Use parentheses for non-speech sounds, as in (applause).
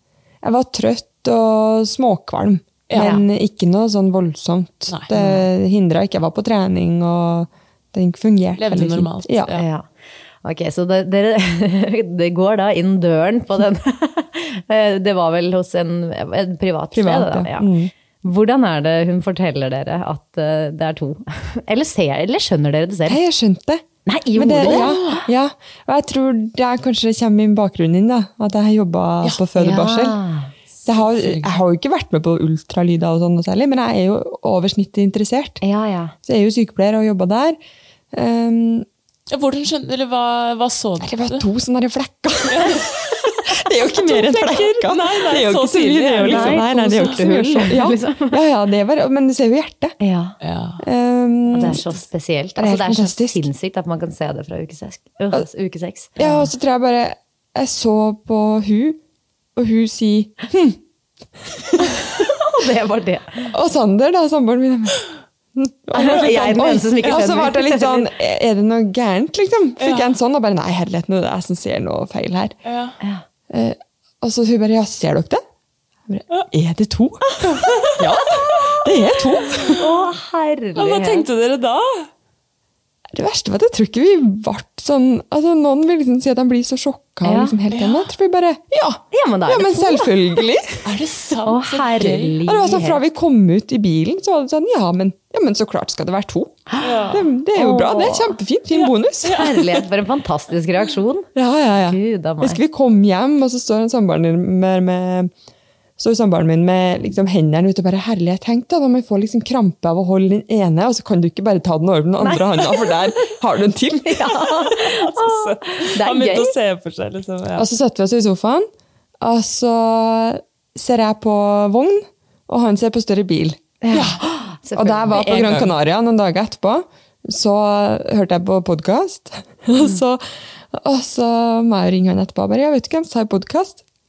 Jeg var trøtt og småkvalm, men ikke noe sånn voldsomt. Nei. Det hindra ikke. Jeg var på trening, og den fungerte. Levde veldig fint. normalt, Ja. ja. Ja. Ok, så det, dere (laughs) det går da inn døren på den (laughs) Eh, Det var vel hos en, en privat, sted, Privat, da? ja. Mm. Ja. Hvordan er det hun forteller dere at eh, det er to? (laughs) Eller, ser, eller skjønner dere det selv? Nei, jeg skjønte det. Nei, Men gjorde det, dere ja, det? ja. Og jeg tror det er kanskje det kommer i bakgrunnen din, da. At jeg har jobba på fødebarsel. Ja. Jeg har, jeg har jo ikke vært med på ultralyder og sånn noe særlig, men jeg er jo over snittet interessert. Ja, ja. Så jeg er jo sykepleier og jobba der. Um, Ja, Hvordan skjønte, eller hva, hva så du? det var (laughs) to sånne der flekker. Det er jo ikke mer enn flekker. Nei, nei, det er jo så ikke så mye, tidlig det er jo er det. liksom, nei, nei, det er jo ikke så mye. Sorte hull, Ja, liksom. (laughs) ja, ja, det var, men du ser jo hjertet. ja. Ja. Um, Det er så spesielt. Det Altså, det er er helt så fantastisk. sinnssykt at man kan se det fra uke seks. Øh, Uke seks. (laughs) ja, og så tror jeg bare, jeg så på hun, og hun sier, "Hm." Og det var det. og Sander da, samboeren min, jeg bare, hm. Og jeg var litt Jeg er den sånn, oi. eneste som ikke Ja, Og så skjønner. ble jeg litt (laughs) sånn, er det noe gærent liksom? Fikk jeg en sånn, og bare, nei, herlighet, nå er det jeg som ser noe feil her. Ja. (laughs) Eh, og så hun bare, ja, ser dere det? Jeg bare, er det to? (laughs) ja, det er to. Å, Ja, Hva herlighet. tenkte dere da? Det verste var at jeg tror ikke vi ble sånn altså Noen vil liksom si at han blir så sjokka. Ja. Og liksom helt ennå. Jeg tror vi bare Ja! Ja, men da er det to, da. selvfølgelig! Er det sant? Å, Så gøy. herlighet. Og det var sånn Fra vi kom ut i bilen, så var det sånn Ja, men, ja, men så klart skal det være to. Det, det er jo bra. Det er kjempefint. Fin bonus. Ja, Herlighet, for en fantastisk reaksjon. (laughs) ja, ja. Gud av meg. Husker vi kom hjem, og så står en samboeren min med, med står samboeren min med liksom hendene ute og bare Herlighet, tenk da, da må jeg få liksom krampe av å holde den ene, og så kan du ikke bare ta den over den andre hånda, for der har du en (laughs) til. Det Han er begynte gøy. å se for seg, liksom. Ja. Og så setter vi oss i sofaen, og så ser jeg på vogn, og han ser på større bil. Og da jeg var på Med en Gran gang. Canaria noen dager etterpå, så hørte jeg på (laughs) podkast. Og så, og så må jeg ringe han etterpå og bare 'Jeg vet ikke hvem som har podkast.'